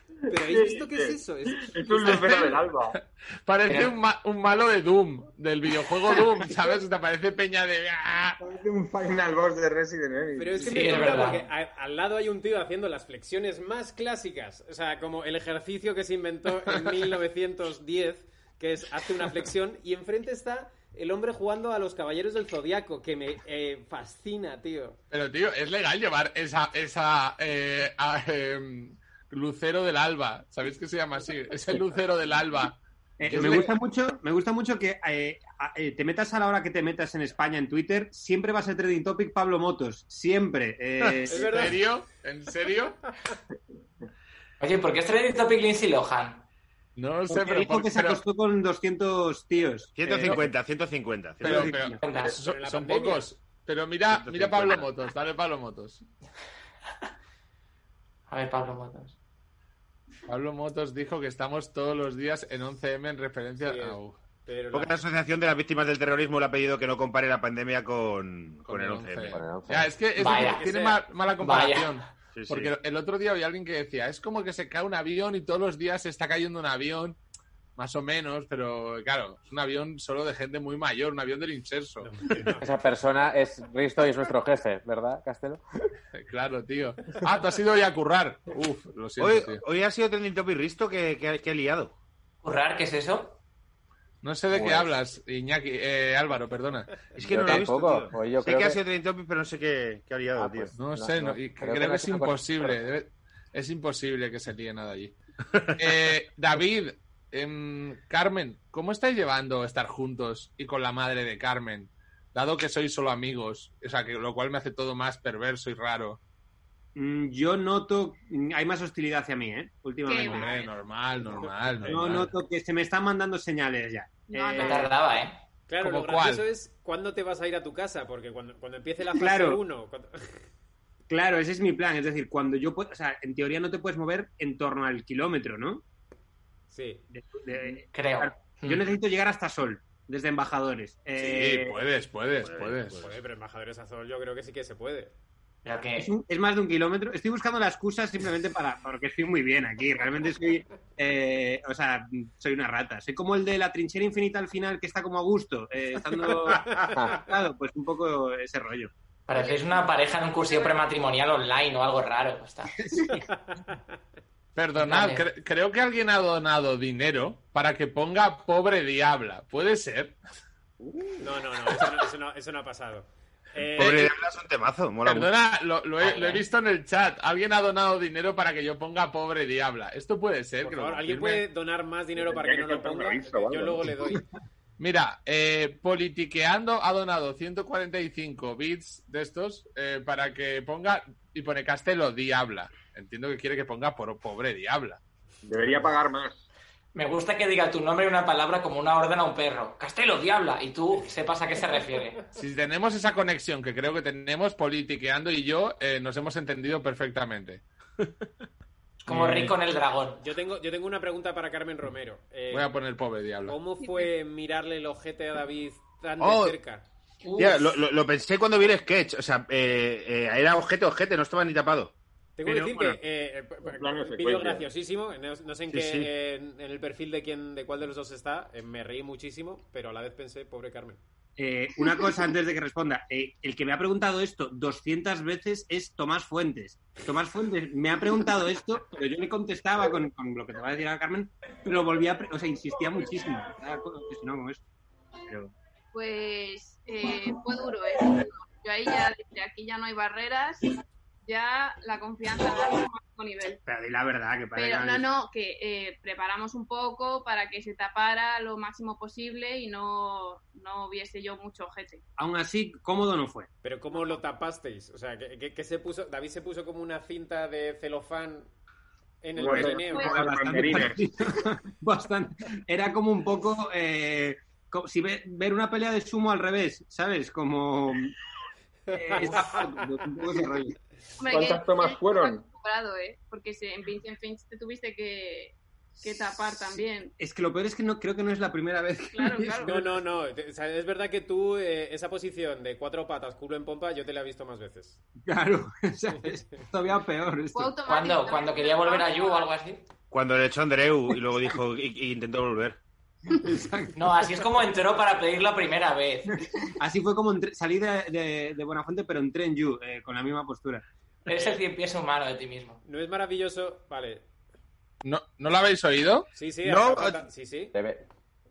¿Pero habéis visto qué es eso? Es- Es un lucero del alba. Parece Pero- un, ma- un malo de Doom, del videojuego Doom, ¿sabes? Te parece peña de... ¡Ah! Parece un final boss de Resident Evil. Pero es que Sí, me es encanta verdad. porque a- al lado hay un tío haciendo las flexiones más clásicas, o sea, como el ejercicio que se inventó en 1910, que es hace una flexión, y enfrente está el hombre jugando a los caballeros del zodiaco, que me eh, fascina, tío. Pero, tío, es legal llevar esa... esa eh, a- em, lucero del alba. ¿Sabéis qué se llama así? Es el lucero del alba. Eh, Yo me, le- gusta mucho, me gusta mucho que eh, a- eh, te metas a la hora que te metas en España, en Twitter, siempre va a ser trending topic Pablo Motos, siempre. Eh, Es ¿En verdad. serio? ¿En serio? Oye, ¿por qué es trending topic Lindsay Lohan? No lo sé, porque pero... dijo por- que se pero- acostó con 200 tíos. 150, 150, Eh, pero- 150. pero- Venga, son, Pero la son pandemia. pocos. Pero mira, mira 150. Pablo Motos, dale Pablo Motos. A ver, Pablo Motos. Pablo Motos dijo que estamos todos los días en 11M en referencia Sí, es- Au. Eh, Pero Porque la la- Asociación de las Víctimas del Terrorismo le ha pedido que no compare la pandemia con, con el 11M. Con el 11M. Ya, es que es- Vaya. tiene ma- mala comparación. Sí, sí. Porque el otro día había alguien que decía, es como que se cae un avión y todos los días se está cayendo un avión, más o menos, pero claro, es un avión solo de gente muy mayor, un avión del inserso. pues, Esa persona es Risto y es nuestro jefe, ¿verdad, Castelo? Eh, claro, tío. Ah, tú has ido hoy a currar. Uf, lo siento, hoy, tío. hoy ha sido trending topic Risto que, que, que he liado. ¿Currar? ¿Qué es eso? No sé de qué Pues- hablas, Iñaki, eh, Álvaro, perdona. Es que Yo no lo he visto, tampoco. tío. Hoy yo sé creo que, ha que- sido trending topic, pero no sé qué, qué ha liado, Ah, tío. pues. No, No, sé, no, no, y creo, creo que que no es se me ocurre. imposible. debe- es imposible que se líe nada allí. Eh, David, em, Carmen, ¿cómo estáis llevando estar juntos y con la madre de Carmen? Dado que sois solo amigos, o sea, que lo cual me hace todo más perverso y raro. Mm, Yo noto, mm, hay más hostilidad hacia mí, ¿eh? Qué Últimamente. va. Hombre, normal, normal, normal. No noto que se me están mandando señales ya. No, Eh, Me tardaba, ¿eh? claro, lo ¿como cuál? gracioso es cuándo te vas a ir a tu casa, porque cuando, cuando empiece la fase Claro. 1... cuando- Claro, ese es mi plan. Es decir, cuando yo puedo. O sea, en teoría no te puedes mover en torno al kilómetro, ¿no? Sí. De- de- creo. Hmm. yo necesito llegar hasta Sol, desde embajadores. Eh, Sí, pues. puedes, puedes, puedes. Joder, pero embajadores azul yo creo que sí que se puede. Lo es, que, un- es más de un kilómetro. Estoy buscando la excusa simplemente para. Porque estoy muy bien aquí. Realmente soy. eh, o sea, soy una rata. Soy como el de la trinchera infinita al final que está como a gusto. eh, estando. Claro, pues un poco ese rollo. parecéis una pareja en un cursillo prematrimonial online o algo raro. Está. Perdonad, Vale. cre- creo que alguien ha donado dinero para que ponga pobre diabla. ¿Puede ser? No, no, no, eso no, eso no, eso no ha pasado. Eh, Pobre Diabla es un temazo, mola mucho. Perdona, lo, lo he, Vale. lo he visto en el chat. Alguien ha donado dinero para que yo ponga pobre diabla. Esto puede ser. por que lo favor, ¿alguien confirme. puede donar más dinero para que Tendría no lo que comprar un ponga? aviso o Yo luego algo. le doy. Mira, eh, Politiqueando ha donado 145 bits de estos eh, para que ponga y pone Castelo Diabla. Entiendo que quiere que ponga por pobre Diabla. Debería pagar más. Me gusta que diga tu nombre y una palabra como una orden a un perro. Castelo, diabla. Y tú sepas a qué se refiere. Si tenemos esa conexión que creo que tenemos, Politiqueando y yo eh, nos hemos entendido perfectamente. Como rico en el dragón. Yo tengo, yo tengo una pregunta para Carmen Romero. Eh, Voy a poner pobre Diabla. ¿Cómo fue mirarle el ojete a David tan de Oh. cerca? Uf, Tía, lo, lo- lo pensé cuando vi el sketch. O sea, eh, eh, era ojete, ojete, no estaba ni tapado. Tengo que Pero, decir bueno, que eh, eh, p- p- plano de un vídeo secuencia. graciosísimo, no, no sé en, Sí, qué, sí. En, en el perfil de quién, de cuál de los dos está, eh, me reí muchísimo, pero a la vez pensé, pobre Carmen. Eh, una cosa antes de que responda. Eh, el que me ha preguntado esto 200 veces es Tomás Fuentes. Tomás Fuentes me ha preguntado esto, pero yo le contestaba con, con lo que te va a decir ahora Carmen, pero volvía a... pre- O sea, insistía muchísimo. Estaba co- obsesionado con esto. Pero- Pues eh, fue duro, ¿eh? Yo ahí ya dije, aquí ya no hay barreras, ya la confianza está al máximo nivel. pero di la verdad, que para Pero que- no, no, que eh, preparamos un poco para que se tapara lo máximo posible y no, no hubiese yo mucho ojete. Aún así, cómodo no fue. Pero ¿cómo lo tapasteis? O sea, ¿qué, qué- qué se puso? David se puso como una cinta de celofán en el Bueno, perineo. Pues- Con Bastante, banderines. parecido. Bastante. Era como un poco... eh, co- si ve- ver una pelea de sumo al revés, ¿sabes? Como... eh, esta foto, un poco ese rollo. Hombre, ¿Cuántas tomas que- fueron? Comprado, ¿eh? Porque se- en Pinch and Finch te tuviste que, que tapar también. Es que lo peor es que no creo que no es la primera vez. que Claro, lo claro. No, no, no. O sea, es verdad que tú, eh, esa posición de cuatro patas, culo en pompa, yo te la he visto más veces. Claro, o sea, es todavía peor esto. Fue automático. Cuando, cuando Este, quería volver a Yu o algo así. Cuando le echó Andreu y luego dijo, y, y intentó volver. No, así es como entró para pedir la primera vez. Así fue como entré- salí de, de, de Buenafuente, pero entré en You, eh, con la misma postura. Eres el cien pies humano de ti mismo. ¿No es maravilloso? Vale. ¿No, ¿No lo habéis oído? Sí, sí. No, hasta falta- Sí, sí. Te ve-